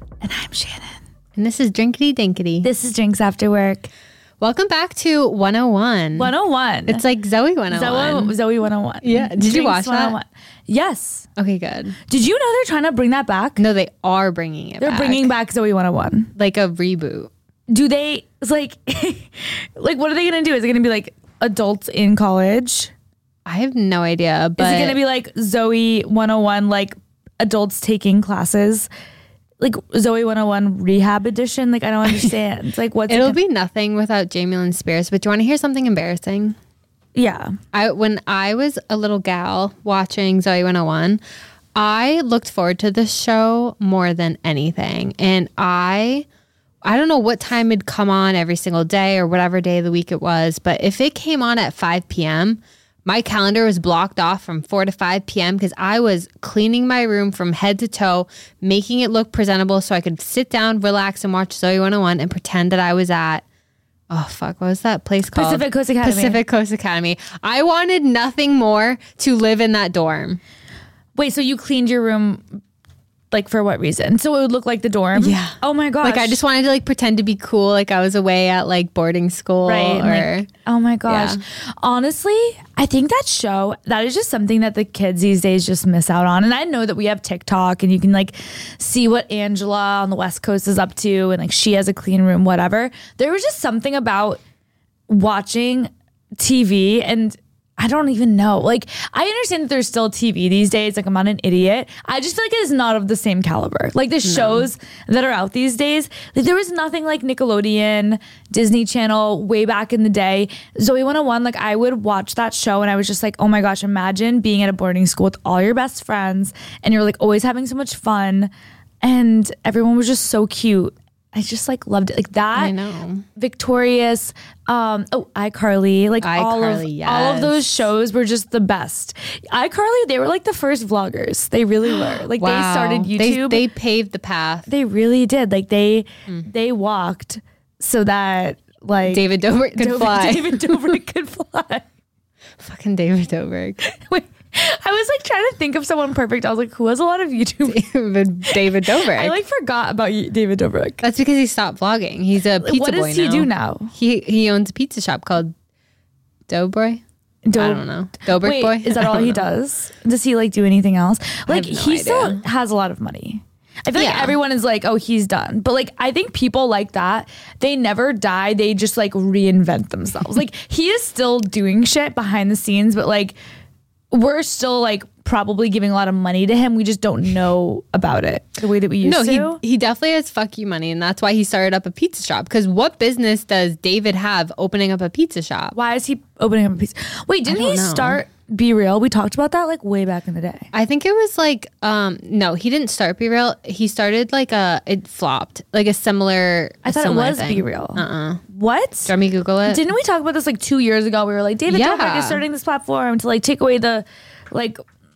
And I'm Shannon. and this is Drinkity Dinkity. This is Drinks After Work Welcome back to 101. 101. It's like oh Zoe 101. Zoe, Zoe 101. Yeah. Did you watch that? Yes. okay, good. Did you know they're trying to bring that back? No, they are bringing it They're back. bringing back Zoe 101. like a reboot. Do they, it's like, like what are they going to do? Is it going to be like adults in college? I have no idea, but Is it going to be like Zoe 101, like adults taking classes? Like Zoe 101 rehab edition? Like, I don't understand. like, what's it'll it be nothing without Jamie Lynn Spears. But do you want to hear something embarrassing? gonna- yeah. I when I was a little gal watching Zoe 101, I looked forward to this show more than anything. And I I don't know what time it'd come on every single day or whatever day of the week it was, but if it came on at 5 p.m., my calendar was blocked off from 4 to 5 p.m. because I was cleaning my room from head to toe, making it look presentable so I could sit down, relax, and watch Zoe 101 and pretend that I was at, oh, fuck, what was that place called? Pacific Coast Academy. Pacific Coast Academy. I wanted nothing more to live in that dorm. Wait, so you cleaned your room like for what reason? So it would look like the dorm? Yeah. Oh my gosh. Like, I just wanted to like pretend to be cool, like I was away at like boarding school Right. or. like, oh my gosh. Honestly, I think that show, that is just something that the kids these days just miss out on. And I know that we have TikTok and you can like see what Angela on the West Coast is up to and like she has a clean room, whatever. There was just something about watching TV and I don't even know. Like, I understand that there's still TV these days. Like, I'm not an idiot. I just feel like it is not of the same caliber. Like, the shows that are out these days, like, there was nothing like Nickelodeon, Disney Channel way back in the day. Zoe 101, like, I would watch that show and I was just like, oh my gosh, imagine being at a boarding school with all your best friends and you're like always having so much fun. And everyone was just so cute. I just like loved it. Like, that. I know. Victorious, um, oh iCarly, like all of iCarly, all of those yes. shows were just the best. iCarly, they were like the first vloggers. They really were. Like they started They- YouTube. They, They, paved the path. really did. Like they they walked so that like David Dobrik could Dobrik- fly. David Dobrik could fly. Fucking David Dobrik. Wait, I was like trying to think of someone perfect. I was like, who has a lot of YouTube? David, David Dobrik. I like forgot about you- David Dobrik. That's because he stopped vlogging. He's a pizza what boy does he now. do now? He he owns a pizza shop called Dobroy. Do- I don't know. Dobrik Wait, boy. is that I all don't he know. does? Does he like do anything else? Like have no he still idea. has a lot of money. I feel like Yeah. everyone is like, oh, he's done. But like, I think people like that, they never die. They just like reinvent themselves. like, he is still doing shit behind the scenes, but like, we're still like probably giving a lot of money to him. We just don't know about it the way that we used No, to. he he definitely has fuck you money, and that's why he started up a pizza shop. Because what business does David have opening up a pizza shop? Why is he opening up a piece? Wait, didn't he don't know. start Be Real? We talked about that like way back in the day. I think it was like um no, he didn't start Be Real. He started like a it flopped like a similar. I thought it was Be Real. Uh-uh. What? Let me Google it. Didn't we talk about this like two years ago? We were like, David Yeah. Dobrik is starting this platform to like take away the like. it